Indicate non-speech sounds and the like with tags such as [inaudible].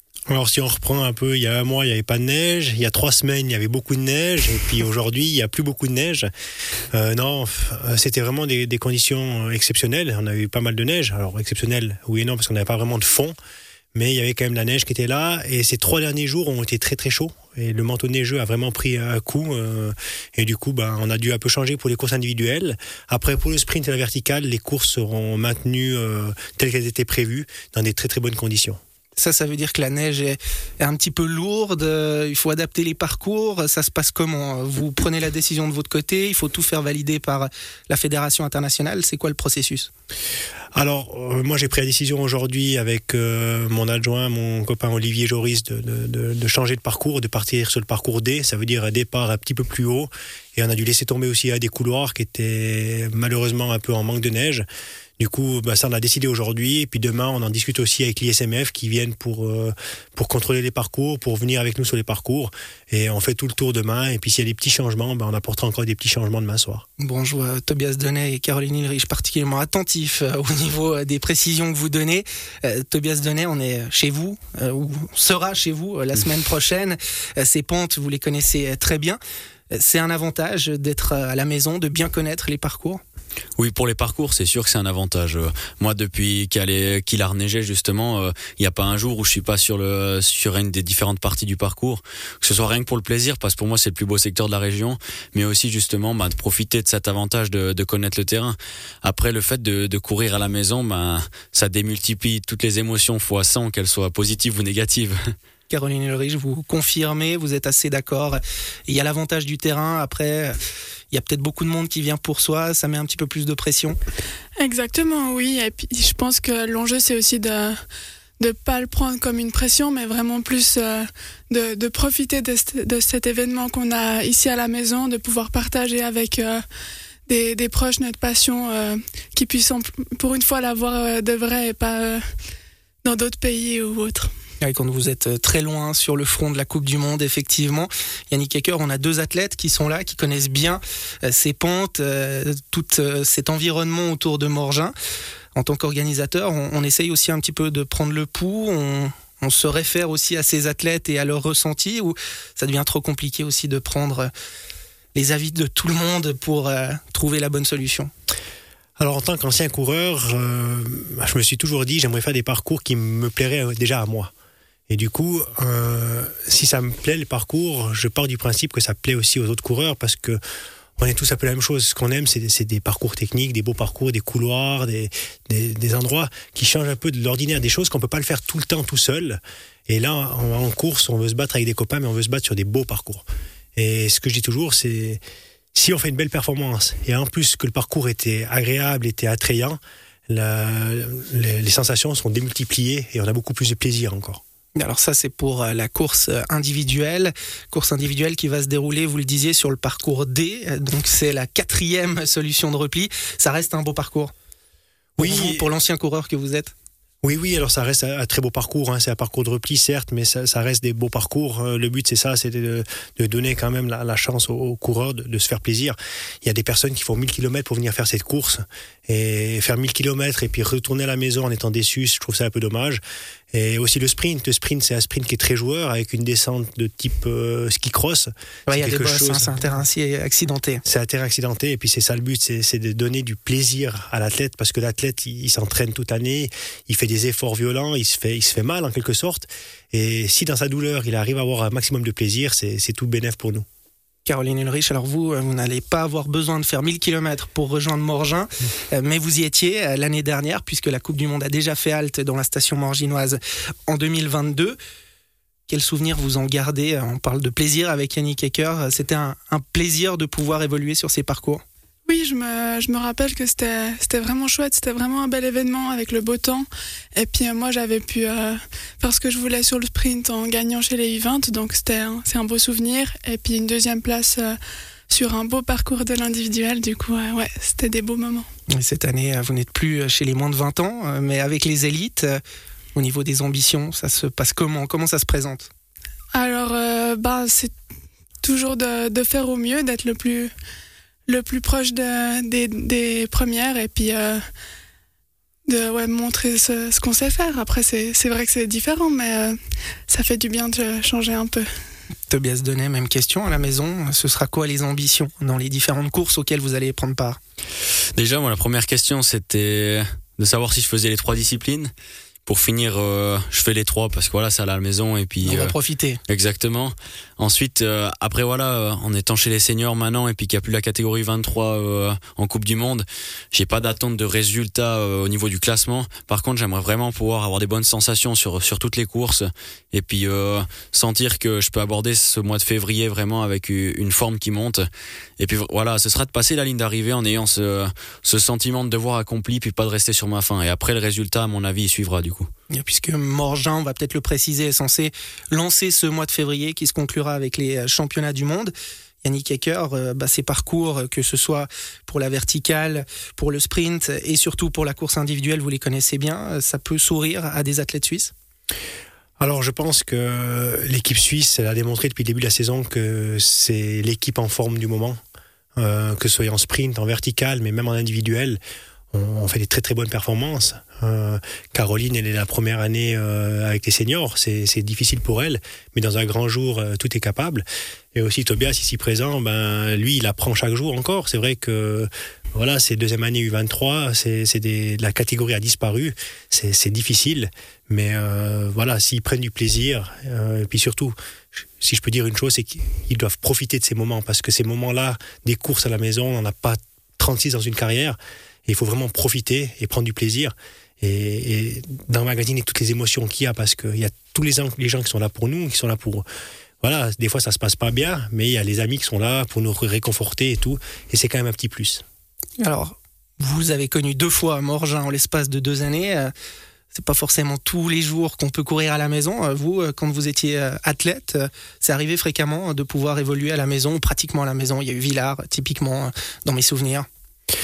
Alors si on reprend un peu, il y a un mois, il n'y avait pas de neige. Il y a trois semaines, il y avait beaucoup de neige. Et puis aujourd'hui, il n'y a plus beaucoup de neige. Euh, non, euh, c'était vraiment des, conditions exceptionnelles. On a eu pas mal de neige. Alors exceptionnelles, oui et non, parce qu'on n'avait pas vraiment de fond. Mais il y avait quand même la neige qui était là. Et ces trois derniers jours ont été très très chauds. Et le manteau neigeux a vraiment pris un coup. Euh, et du coup, ben, on a dû un peu changer pour les courses individuelles. Après, pour le sprint et la verticale, les courses seront maintenues euh, telles qu'elles étaient prévues, dans des très très bonnes conditions. Ça, ça veut dire que la neige est, un petit peu lourde, euh, il faut adapter les parcours. Ça se passe comment? Vous prenez la décision de votre côté, il faut tout faire valider par la Fédération internationale. C'est quoi le processus? Alors, euh, moi, j'ai pris la décision aujourd'hui avec euh, mon adjoint, mon copain Olivier Joris, de, de, de, changer de parcours, de partir sur le parcours D. Ça veut dire un départ un petit peu plus haut. Et on a dû laisser tomber aussi à des couloirs qui étaient malheureusement un peu en manque de neige. Du coup, bah, ça on a décidé aujourd'hui. Et puis demain, on en discute aussi avec l'ISMF qui viennent pour, euh, pour contrôler les parcours, pour venir avec nous sur les parcours. Et on fait tout le tour demain. Et puis s'il y a des petits changements, bah, on apportera encore des petits changements demain soir. Bonjour Tobias Donnet et Caroline Ilrich, particulièrement attentifs euh, au niveau euh, des précisions que vous donnez. Tobias Donnet, on est chez vous, ou on sera chez vous la semaine prochaine. ces pentes, vous les connaissez très bien. C'est un avantage d'être à la maison, de bien connaître les parcours Oui, pour les parcours, c'est sûr que c'est un avantage. Euh, moi, depuis qu'il a reneigé, justement, euh, il n'y a pas un jour où je suis pas sur une des différentes parties du parcours. Que ce soit rien que pour le plaisir, parce que pour moi, c'est le plus beau secteur de la région, mais aussi justement bah, de profiter de cet avantage de, de, connaître le terrain. Après, le fait de, de courir à la maison, bah, ça démultiplie toutes les émotions fois 100, qu'elles soient positives ou négatives. [laughs] Caroline Ulrich, vous confirmez, vous êtes assez d'accord. Il y a l'avantage du terrain. Après, il y a peut-être beaucoup de monde qui vient pour soi. Ça met un petit peu plus de pression. Exactement, oui. Et puis, je pense que l'enjeu, c'est aussi de ne pas le prendre comme une pression, mais vraiment plus euh, de, profiter de, cet événement qu'on a ici à la maison, de pouvoir partager avec euh, des, proches notre passion, euh, qui puissent pour une fois l'avoir de vrai et pas dans d'autres pays ou autres quand vous êtes euh, très loin sur le front de la Coupe du Monde, effectivement. Yannick Ecker, on a deux athlètes qui sont là, qui connaissent bien euh, ces pentes, euh, tout cet environnement autour de Morgin. En tant qu'organisateur, on, essaye aussi un petit peu de prendre le pouls. On, se réfère aussi à ces athlètes et à leur ressenti, ou ça devient trop compliqué aussi de prendre les avis de tout le monde pour trouver la bonne solution? Alors en tant qu'ancien coureur, je me suis toujours dit j'aimerais faire des parcours qui me plairaient déjà à moi. Et du coup, euh, si ça me plaît le parcours, je pars du principe que ça plaît aussi aux autres coureurs parce que on est tous un peu la même chose. Ce qu'on aime, c'est des parcours techniques, des beaux parcours, des couloirs, des, des, endroits qui changent un peu de l'ordinaire, des choses qu'on peut pas le faire tout le temps tout seul. Et là, en, en, course, on veut se battre avec des copains, mais on veut se battre sur des beaux parcours. Et ce que je dis toujours, c'est si on fait une belle performance et en plus que le parcours était agréable, était attrayant, les sensations sont démultipliées et on a beaucoup plus de plaisir encore. Alors ça c'est pour euh, la course euh, individuelle, course individuelle qui va se dérouler, vous le disiez, sur le parcours D. Donc c'est la quatrième solution de repli. Ça reste un beau parcours. Oui. pour l'ancien coureur que vous êtes. Oui, oui, alors ça reste un, très beau parcours. Hein. C'est un parcours de repli, certes, mais ça, reste des beaux parcours. Euh, le but, c'est ça, c'est de, donner quand même la, chance aux, coureurs de, se faire plaisir. Il y a des personnes qui font 1000 km pour venir faire cette course et faire 1000 km et puis retourner à la maison en étant déçus, je trouve ça un peu dommage. Et aussi le sprint. Le sprint, c'est un sprint qui est très joueur avec une descente de type euh, ski cross. il y a des bosses, hein, c'est un terrain accidenté. C'est un terrain accidenté et puis c'est ça le but, c'est de donner du plaisir à l'athlète parce que l'athlète, il, s'entraîne toute l'année, il fait des efforts violents, il se fait, il se fait mal en quelque sorte. Et si dans sa douleur, il arrive à avoir un maximum de plaisir, c'est tout bénéf pour nous. Caroline Ulrich, alors vous, euh, vous n'allez pas avoir besoin de faire 1000 km pour rejoindre Morgin, [laughs] euh, mais vous y étiez euh, l'année dernière, puisque la Coupe du Monde a déjà fait halte dans la station morginoise en 2022. Quel souvenir vous en gardez? On parle de plaisir avec Yannick Ecker. C'était un plaisir de pouvoir évoluer sur ces parcours oui, je me, je me rappelle que c'était, c'était vraiment chouette, c'était vraiment un bel événement avec le beau temps. Et puis euh, moi, j'avais pu euh, faire ce que je voulais sur le sprint en gagnant chez les U20, donc c'était c'est un beau souvenir. Et puis une deuxième place euh, sur un beau parcours de l'individuel, du coup, ouais, c'était des beaux moments. Et cette année, vous n'êtes plus chez les moins de 20 ans, mais avec les élites, au niveau des ambitions, ça se passe comment? Comment ça se présente? Alors, bah, c'est toujours de, de faire au mieux, d'être le plus le plus proche des, des, premières et puis euh, de ouais, montrer ce, qu'on sait faire. Après, c'est vrai que c'est différent, mais euh, ça fait du bien de changer un peu. Tobias Donnet, même question à la maison. Ce sera quoi les ambitions dans les différentes courses auxquelles vous allez prendre part? Déjà, moi, la première question, c'était de savoir si je faisais les trois disciplines pour finir, euh, je fais les trois parce que voilà, c'est à la maison et puis. On va euh, profiter. Exactement. Ensuite, euh, après voilà, en étant chez les seniors maintenant et puis qu'il n'y a plus la catégorie 23 en Coupe du Monde, j'ai pas d'attente de résultats au niveau du classement. Par contre, j'aimerais vraiment pouvoir avoir des bonnes sensations sur sur toutes les courses et puis sentir que je peux aborder ce mois de février vraiment avec une forme qui monte. Et puis voilà, ce sera de passer la ligne d'arrivée en ayant ce ce sentiment de devoir accompli puis pas de rester sur ma faim. Et après le résultat, à mon avis, il suivra du Puisque Morgin, on va peut-être le préciser, est censé lancer ce mois de février qui se conclura avec les euh, championnats du monde. Yannick Ecker, euh, bah, ses parcours, que ce soit pour la verticale, pour le sprint et surtout pour la course individuelle, vous les connaissez bien, euh, ça peut sourire à des athlètes suisses? Alors je pense que l'équipe suisse elle a démontré depuis le début de la saison que c'est l'équipe en forme du moment, que ce soit en sprint, en vertical, mais même en individuel on, fait des très très bonnes performances. Euh, Caroline, elle est la première année euh, avec les seniors, c'est difficile pour elle, mais dans un grand jour, euh, tout est capable. Et aussi Tobias, ici présent, ben lui, il apprend chaque jour encore. C'est vrai que voilà, c'est deuxième année U23, c'est la catégorie a disparu, c'est difficile, mais voilà, s'ils prennent du plaisir, et puis surtout, si je peux dire une chose, c'est qu'ils doivent profiter de ces moments, parce que ces moments-là, des courses à la maison, on n'en a pas 36 dans une carrière, il faut vraiment profiter et prendre du plaisir. Et, et toutes les émotions qu'il y a, parce qu'il y a tous les, les gens qui sont là pour nous, qui sont là pour voilà, des fois ça se passe pas bien, mais il y a les amis qui sont là pour nous réconforter et tout, et c'est quand même un petit plus. Alors, vous avez connu deux fois Morgin en l'espace de deux années. Euh, c'est pas forcément tous les jours qu'on peut courir à la maison. Euh, vous, euh, quand vous étiez athlète, c'est arrivé fréquemment de pouvoir évoluer à la maison, pratiquement à la maison. Il y a eu Villars, typiquement, dans mes souvenirs.